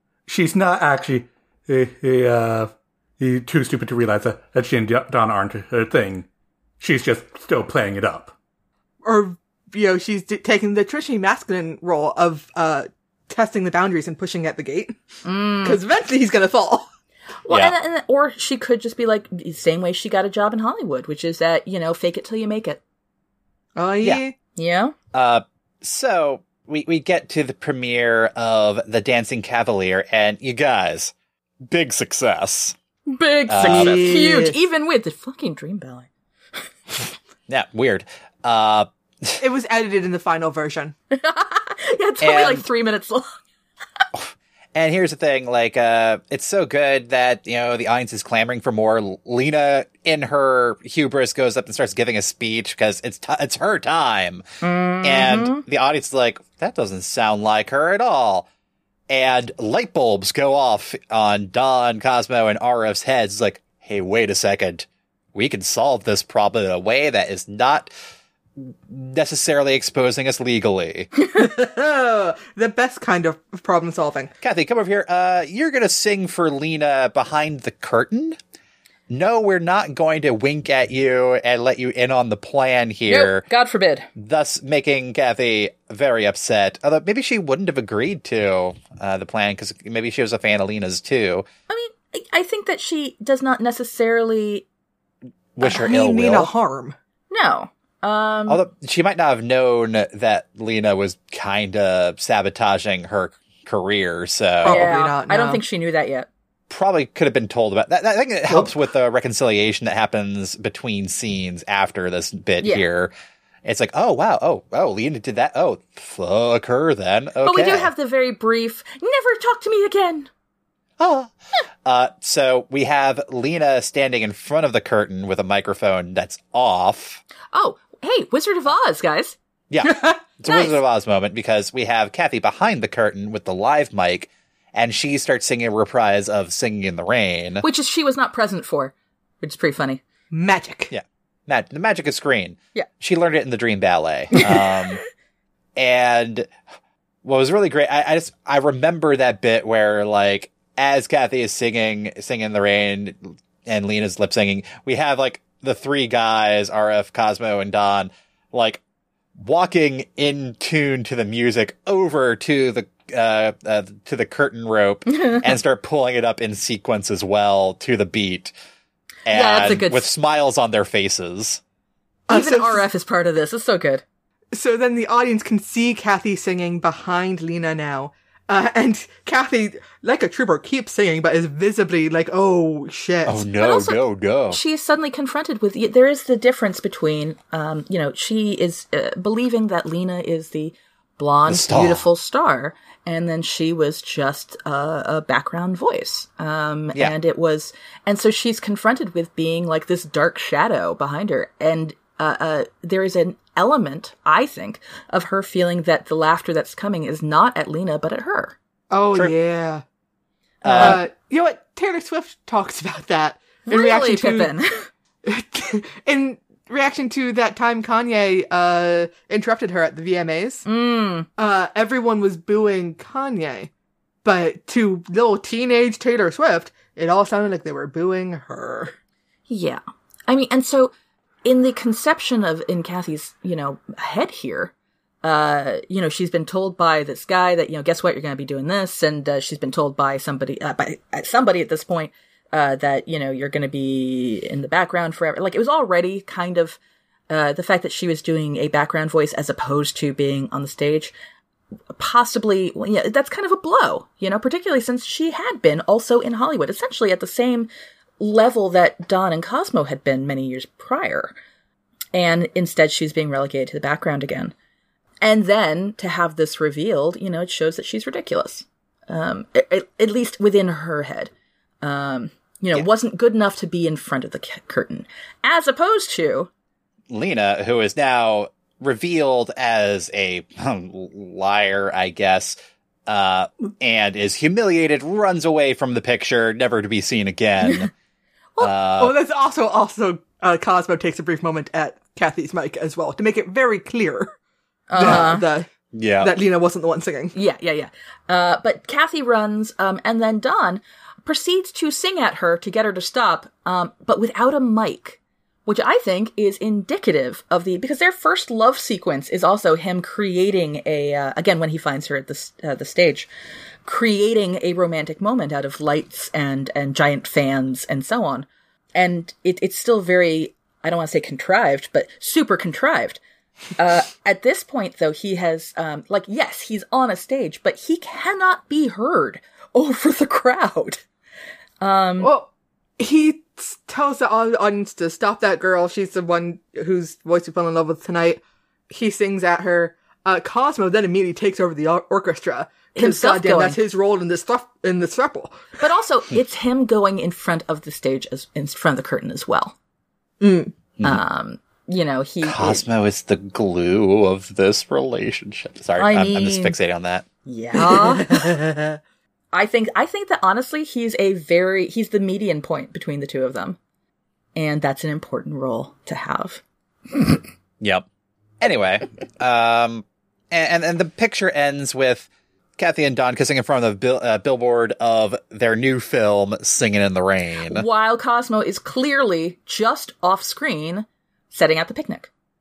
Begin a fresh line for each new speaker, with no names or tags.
she's not actually eh, eh, uh, eh, too stupid to realize that, that she and Don aren't a thing. She's just still playing it up.
Or you know, she's d- taking the Trishy masculine role of uh testing the boundaries and pushing at the gate because eventually he's gonna fall.
Well,
Yeah.
and, and, or she could just be like the same way she got a job in Hollywood, which is that you know, fake it till you make it.
Oh
Yeah.
yeah.
Yeah.
Uh, so we, we get to the premiere of The Dancing Cavalier, and you guys, big success.
Big
Uh,
success.
Yes.
Huge. Even with the fucking dream ballet.
Yeah, weird. Uh,
It was edited in the final version.
Yeah, it's only like
And-
three minutes long.
and here's the thing, like, uh, it's so good that, you know, the audience is clamoring for more. Lena, in her hubris, goes up and starts giving a speech because it's, t- it's her time. And the audience is like, that doesn't sound like her at all. and light bulbs go off on Don, Cosmo, and RF's heads. It's like, hey, wait a second. We can solve this problem in a way that is not necessarily exposing us legally.
the best kind of problem solving.
Kathy, come over here. Uh, you're going to sing for Lena behind the curtain. No, we're not going to wink at you and let you in on the plan here,
Nope, God forbid.
thus making Kathy very upset. Although maybe she wouldn't have agreed to uh, the plan because maybe she was a fan of Lena's too.
I mean, I I think that she does not necessarily
Wish her
I
ill
mean, mean
will.
a harm.
no. Um,
Although she might not have known that Lena was kind of sabotaging her career, so
Probably
yeah,
not,
I don't
no.
think she knew that yet.
probably could have been told about that. I think it helps with the reconciliation that happens between scenes after this bit
Yeah.
here. It's like, oh wow, oh oh, Lena did that. Oh, fuck her then. Okay.
But we do have the very brief "never talk to me again."
Ah. Uh, so we have Lena standing in front of the curtain with a microphone that's off.
Oh, hey, Wizard of Oz, guys.
Yeah. It's a
Nice.
Wizard of Oz moment because we have Kathy behind the curtain with the live mic, and she starts singing a reprise of Singing in the Rain.
Which is she was not present for, which is pretty funny.
Magic.
Yeah. Mag- the magic of screen.
Yeah.
She learned it in the Dream Ballet. Um, and what was really great, I, I just, I remember that bit where, like, as Kathy is singing, singing in the rain and Lena's lip singing, we have, like, the three guys, RF, Cosmo, and Don, like, walking in tune to the music over to the uh, uh to the curtain rope and start pulling it up in sequence as well to the beat and
Yeah, that's a good
with
s-
smiles on their faces
Uh,
Even
so-
RF is part of this. It's so good.
So then the audience can see Kathy singing behind Lena now. Uh, and Kathy, like a trooper, keeps singing, but is visibly like, oh shit.
oh no
also-
no no
She is suddenly confronted with. There is the difference between, um, you know, she is uh, believing that Lena is the blonde,
The star.
beautiful star, and then she was just a, a background voice. Um,
Yeah.
and it was, and so she's confronted with being like this dark shadow behind her, and uh, uh, there is an element, I think, of her feeling that the laughter that's coming is not at Lena but at her.
Oh
True.
yeah. Uh, you know what? Taylor Swift talks about that in
Really,
reaction
Pippin.
to in reaction to that time Kanye uh, interrupted her at the VMAs.
Mm.
Uh, everyone was booing Kanye, but to little teenage Taylor Swift, it all sounded like they were booing her.
Yeah. I mean, and so in the conception of in Kathy's, you know, head here, uh, you know, she's been told by this guy that, you know, guess what, you're going to be doing this, and uh, she's been told by somebody, uh, by uh, somebody at this point, uh, that you know you're going to be in the background forever. Like it was already kind of uh, the fact that she was doing a background voice as opposed to being on the stage. Possibly, well, yeah, that's kind of a blow, you know, particularly since she had been also in Hollywood, essentially at the same level that Don and Cosmo had been many years prior. And instead, she's being relegated to the background again. And then to have this revealed, you know, it shows that she's ridiculous. Um, a- a- at least within her head. Um, you know, wasn't good enough to be in front of the c- curtain. As opposed to,
lena who is now revealed as a um, liar i guess uh and is humiliated runs away from the picture never to be seen again uh,
oh, that's also also uh, Cosmo takes a brief moment at Kathy's mic as well to make it very clear that,
Uh-huh.
uh,
that,
yeah
that Lena wasn't the one singing.
Yeah, yeah, yeah. Uh, but Kathy runs, um, and then Don proceeds to sing at her to get her to stop, um, but without a mic, which I think is indicative of the because their first love sequence is also him creating a uh, again when he finds her at the s- uh, the stage, creating a romantic moment out of lights and and giant fans and so on, and it, it's still very I don't want to say contrived, but super contrived. Uh, at this point, though, he has, um, like, yes, he's on a stage, but he cannot be heard over the crowd.
um,
Well, he s- tells the au- audience to stop that girl. She's the one whose voice we fell in love with tonight. He sings at her. Uh, Cosmo then immediately takes over the or- orchestra. 'Cause
Himself
goddamn,
going.
that's his role in this stuff in this thruple.
But also, it's him going in front of the stage, as in front of the curtain as well. Um, you know, he.
cosmo is the glue of this relationship sorry
I
I'm, I'm just
mean-
fixated on that
Yeah. I think I think that honestly he's a very he's the median point between the two of them. And that's an important role to have.
Yep. Anyway, um, and, and and the picture ends with Kathy and Don kissing in front of the bill, uh, billboard of their new film, Singing in the Rain.
While Cosmo is clearly just off screen setting out the picnic.